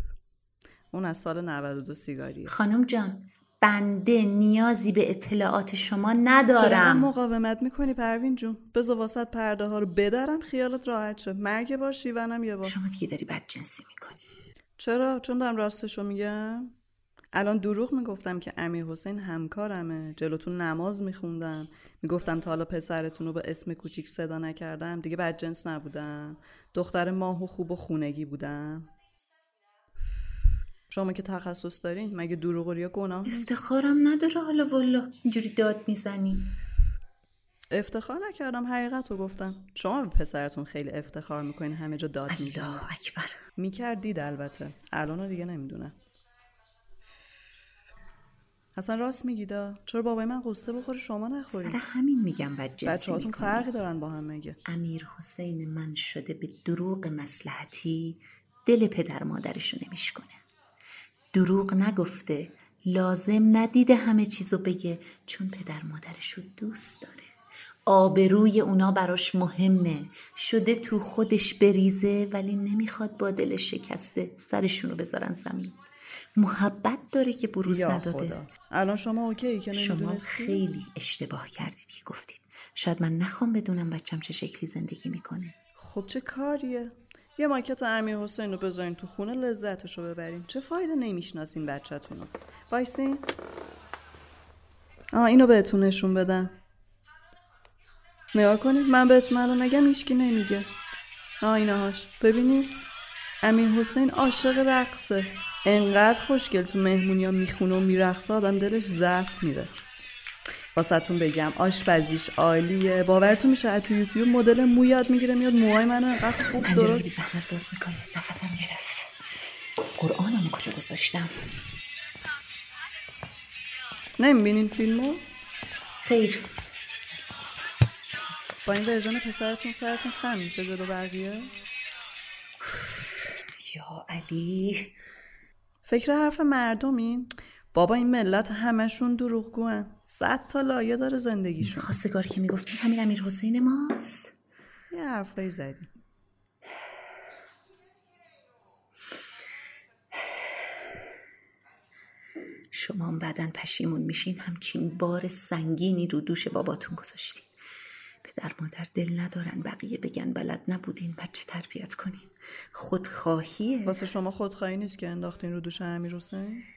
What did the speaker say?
اون از سال 92 سیگاریه خانم جان بنده نیازی به اطلاعات شما چرا انقدر ندارم مقاومت میکنی پروین جون بذار واسط پرده ها رو بدرم خیالت راحت شد مرگ بار شیونم یه بار شما دیگه داری بدجنسی میکنی چرا چون دارم راستشو میگم الان دروغ میگفتم که امیر حسین همکارمه جلوتون نماز میخوندم میگفتم تا حالا پسرتون رو با اسم کوچیک صدا نکردم دیگه بدجنس نبودم دختر ماه و خوب و خونگی بودم شما که تخصص دارین مگه دروغ و ریا گناه افتخارم نداره حالا والا اینجوری داد میزنی افتخار نکردم حقیقت رو گفتم شما به پسرتون خیلی افتخار میکنین همه جا داد میزنین الله اکبر میکردید البته الان رو دیگه نمیدونم اصلا راست میگیدا چرا بابای من قصه بخوره شما سر نخورید همین میگم بدجنسی بچه هاتون میکنی فرقی دارن با هم مگه امیر حسین من شده به دروغ مسلحتی دل پدر مادرشو نمیشکنه دروغ نگفته لازم ندیده همه چیزو بگه چون پدر مادرشو دوست داره آبروی اونا براش مهمه شده تو خودش بریزه ولی نمیخواد با دل شکسته سرشونو بذارن زمین محبت داره که بروز یا نداده خدا الان شما اوکی که شما نمیدونستی خیلی اشتباه کردید که گفتید شاید من نخوام بدونم بچم چه شکلی زندگی میکنه خب چه کاریه یه ماکت امیر حسین رو بذارین تو خونه لذتش رو ببرین چه فایده نمیشناسین بچهتون رو وایسین آه اینو بهتون نشون بدم نگاه کنید من بهتون الان نگم هیچکی نمیگه آه اینهاش ببینید امیر حسین عاشق رقصه انقدر خوشگل تو مهمونی ها میخونه و میرقصه آدم دلش ضعف میده واسهتون بگم آشپزیش عالیه باورتون میشه از تو یوتیوب مدل مو یاد میگیره میاد موهای منو انقدر خوب پنجره رو بی درست زحمت باز میکنه نفسم گرفت قرآنم کجا گذاشتم نمیبینین فیلمو خیر بسم الله. با این ورژن پسرتون سرتون خم میشه جلو بقیه یا علی فکر حرف مردمی بابا این ملت همشون دروغگوئن صد تا لایه داره زندگیشون خواستگار که میگفتیم همین امیر حسین ماست یه حرفایی زدیم شما هم بعدا پشیمون میشین همچین بار سنگینی رو دوش باباتون گذاشتین پدر مادر دل ندارن بقیه بگن بلد نبودین بچه تربیت کنین خودخواهیه واسه شما خودخواهی نیست که انداختین رو دوش امیر حسین